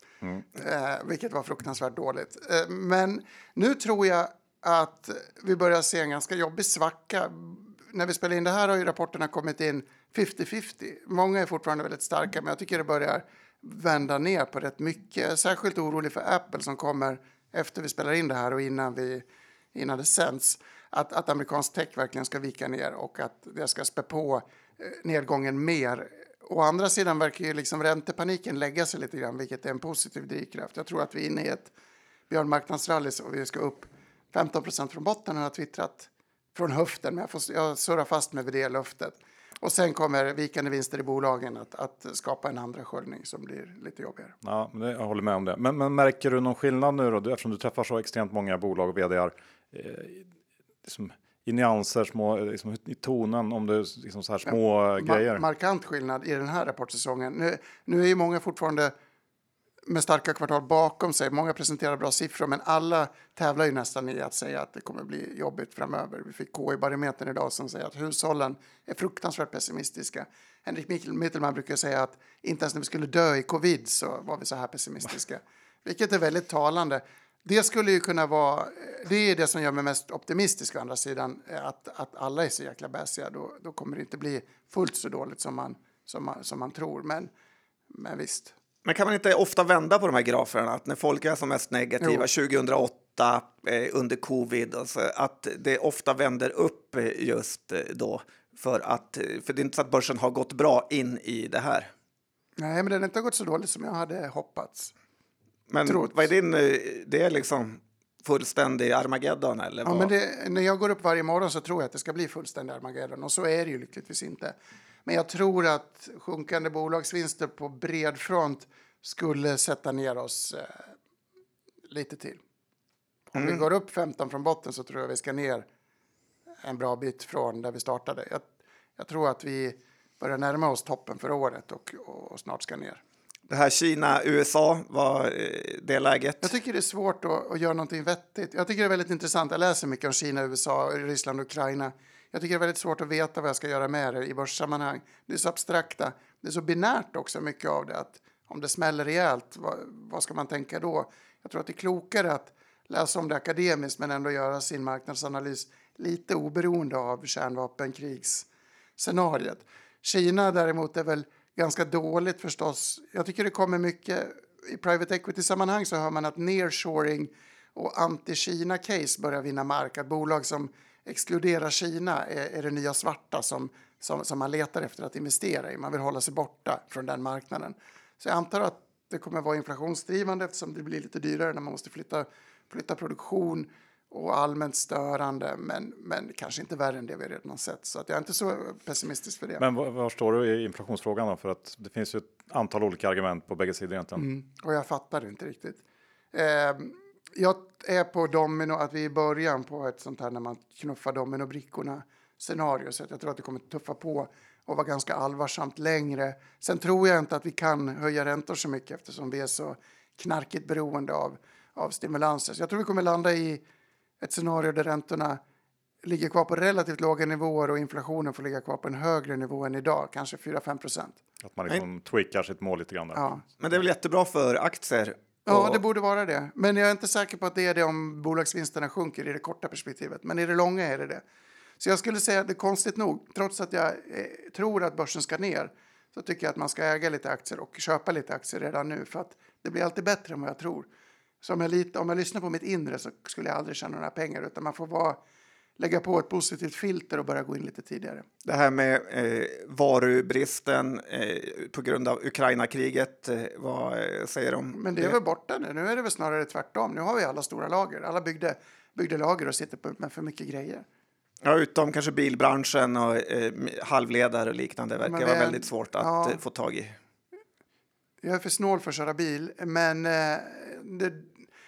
Mm. Eh, vilket var fruktansvärt dåligt. Eh, men nu tror jag att vi börjar se en ganska jobbig svacka. När vi spelar in det här har ju rapporterna kommit in 50-50. Många är fortfarande väldigt starka, men jag tycker det börjar vända ner på rätt mycket. Jag är särskilt orolig för Apple som kommer efter vi spelar in det här och innan, vi, innan det sänds. Att, att amerikansk tech verkligen ska vika ner och att det ska spä på eh, nedgången mer. Å andra sidan verkar ju liksom räntepaniken lägga sig lite grann, vilket är en positiv drivkraft. Jag tror att vi är inne i ett björnmarknadsrally och vi ska upp 15 procent från botten, har jag twittrat från höften, men jag, får, jag surrar fast mig vid det löftet. Och sen kommer vikande vinster i bolagen att, att skapa en andra sköljning som blir lite jobbigare. Ja, jag håller med om det. Men, men märker du någon skillnad nu då, eftersom du träffar så extremt många bolag och vdar. eh, liksom, i nyanser, små, liksom, i tonen, om det är liksom så här små ja, grejer? Markant skillnad i den här rapportsäsongen. Nu, nu är ju många fortfarande med starka kvartal bakom sig. Många presenterar bra siffror, men alla tävlar ju nästan i att säga att det kommer bli jobbigt framöver. Vi fick KI-barometern idag som säger att hushållen är fruktansvärt pessimistiska. Henrik Mittelman brukar säga att inte ens när vi skulle dö i covid så var vi så här pessimistiska, vilket är väldigt talande. Det skulle ju kunna vara, det är det som gör mig mest optimistisk å andra sidan, att, att alla är så jäkla bäsiga. Då, då kommer det inte bli fullt så dåligt som man, som man, som man tror. Men, men visst. Men kan man inte ofta vända på de här graferna? Att när folk är som mest negativa jo. 2008 eh, under covid, alltså, att det ofta vänder upp eh, just eh, då. För, att, eh, för det är inte så att börsen har gått bra in i det här. Nej, men den har inte gått så dåligt som jag hade hoppats. Men Trott. vad är din... Det är liksom fullständig Armageddon? Eller ja, men det, när jag går upp varje morgon så tror jag att det ska bli fullständig Armageddon. Och så är det ju lyckligtvis inte. Men jag tror att sjunkande bolagsvinster på bred front skulle sätta ner oss eh, lite till. Om mm. vi går upp 15 från botten så tror jag vi ska ner en bra bit från där vi startade. Jag, jag tror att vi börjar närma oss toppen för året och, och snart ska ner. Det här Kina-USA, var eh, det läget? Jag tycker det är svårt att, att göra någonting vettigt. Jag tycker det är väldigt intressant. Jag läser mycket om Kina, USA, Ryssland och Ukraina. Jag tycker det är väldigt svårt att veta vad jag ska göra med det i börssammanhang. Det är så abstrakta. Det är så binärt också, mycket av det. Att om det smäller rejält, vad, vad ska man tänka då? Jag tror att det är klokare att läsa om det akademiskt men ändå göra sin marknadsanalys lite oberoende av kärnvapenkrigsscenariet. Kina däremot är väl ganska dåligt förstås. Jag tycker det kommer mycket i private equity-sammanhang så hör man att nearshoring och anti-Kina-case börjar vinna mark. Att bolag som exkluderar Kina är, är det nya svarta som, som, som man letar efter att investera i. Man vill hålla sig borta från den marknaden. Så jag antar att det kommer vara inflationsdrivande eftersom det blir lite dyrare när man måste flytta, flytta produktion och allmänt störande, men, men kanske inte värre än det vi redan har sett. Så att jag är inte så pessimistisk för det. Men var, var står du i inflationsfrågan då? För att det finns ju ett antal olika argument på bägge sidor egentligen. Mm, och jag fattar det inte riktigt. Eh, jag är på domino, att vi är i början på ett sånt här när man knuffar dominobrickorna scenario, så att jag tror att det kommer tuffa på och vara ganska allvarsamt längre. Sen tror jag inte att vi kan höja räntor så mycket eftersom vi är så knarkigt beroende av, av stimulanser. Så jag tror vi kommer landa i ett scenario där räntorna ligger kvar på relativt låga nivåer och inflationen får ligga kvar på en högre nivå än idag, kanske 4-5 procent. Att man liksom tweakar sitt mål lite grann. Där. Ja. Men det är väl jättebra för aktier? Ja, det borde vara det. Men jag är inte säker på att det är det om bolagsvinsterna sjunker i det korta perspektivet. Men i det långa är det det. Så jag skulle säga att det är konstigt nog, trots att jag eh, tror att börsen ska ner, så tycker jag att man ska äga lite aktier och köpa lite aktier redan nu för att det blir alltid bättre än vad jag tror. Så om jag, lite, om jag lyssnar på mitt inre så skulle jag aldrig tjäna några pengar utan man får vara, lägga på ett positivt filter och börja gå in lite tidigare. Det här med eh, varubristen eh, på grund av Ukraina-kriget, eh, vad eh, säger de? Men det är väl borta nu. Nu är det väl snarare tvärtom. Nu har vi alla stora lager. Alla byggde, byggde lager och sitter på med för mycket grejer. Ja, utom kanske bilbranschen och eh, halvledare och liknande verkar det, vara väldigt svårt att ja, eh, få tag i. Jag är för snål för att köra bil, men eh, det,